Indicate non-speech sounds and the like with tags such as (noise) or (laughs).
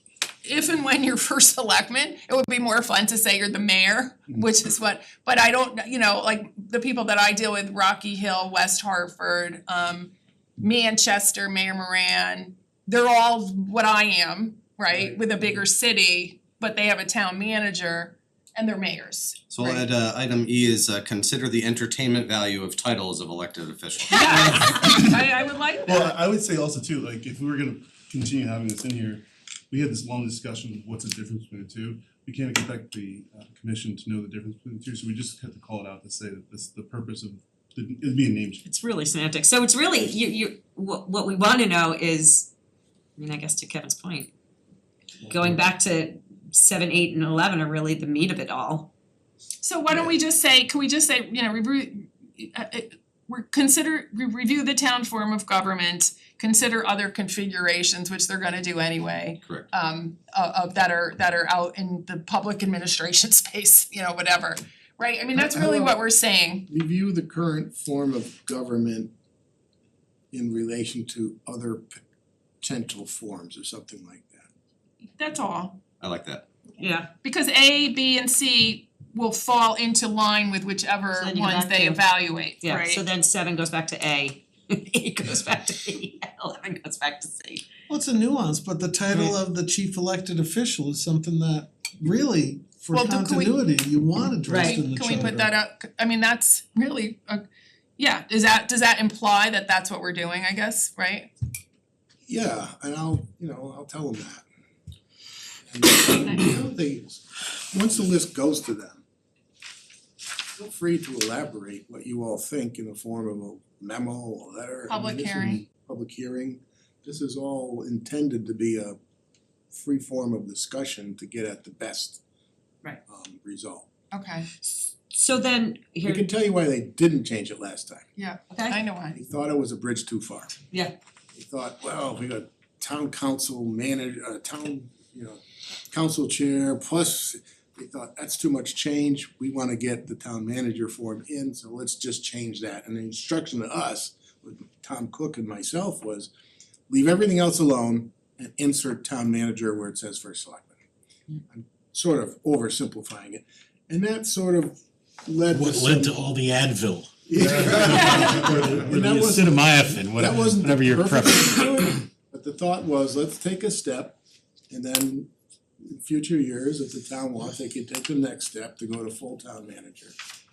if and when you're (laughs) first selectman, it would be more fun to say you're the mayor, which is what, but I don't, you know, like the people that I deal with, Rocky Hill, West Hartford, um Manchester, Mayor Moran, they're all what I am, right, Right. with a bigger city, but they have a town manager and they're mayors. So we'll add uh item E is uh consider the entertainment value of titles of elected officials. Yes, (laughs) I I would like that. Well, I I would say also too, like if we were gonna continue having this in here, we had this long discussion of what's the difference between the two. We can't expect the uh commission to know the difference between the two, so we just have to call it out to say that this, the purpose of, it'd be a name change. It's really semantic, so it's really, you you, what what we wanna know is, I mean, I guess to Kevin's point, going back to seven, eight and eleven are really the meat of it all. So why don't we just say, can we just say, you know, review, uh, uh, we're consider, re- review the town form of government, consider other configurations, which they're gonna do anyway, Correct. um, of of that are, that are out in the public administration (laughs) space, you know, whatever, right? I mean, that's really what we're saying. review the current form of government in relation to other potential forms or something like that. That's all. I like that. Yeah. Because A, B, and C will fall into line with whichever So then you go ones back they to- evaluate, right? Yeah, so then seven goes back to A, (laughs) eight goes back to E, eleven goes back to C. Well, it's a nuance, but the title of the chief elected official is something that really, for Well, do- can we- continuity, you want addressed in the charter. Can we put that out, I mean, that's really, a yeah, does that, does that imply that that's what we're doing, I guess, right? Yeah, and I'll, you know, I'll tell them that. (coughs) And the other thing is, once the list goes to them, feel free to elaborate what you all think in the form of a memo, a letter. I mean, Public this is- hearing. Public hearing, this is all intended to be a free form of discussion to get at the best Right. um result. Okay, So then, I here, can tell you why they didn't change it last time. I okay, know why. They thought it was a bridge too far. Yeah. They thought, well, we got town council manager, uh town, you know, council chair, plus they thought that's too much change, we wanna get the town manager form in, so let's just change that. And the instruction to us, with Tom Cook and myself was, leave everything else alone and insert town manager where it says first selectman. I'm sort of oversimplifying it, and that sort of led to What led to some- (laughs) all the Advil, Yeah. or the or And the that wasn't- acetaminophen, That whatever, wasn't the whatever your perfect preference. solution, But the thought was, let's take a step and then in future years, if the town wants, they could take the next step to go to full town manager.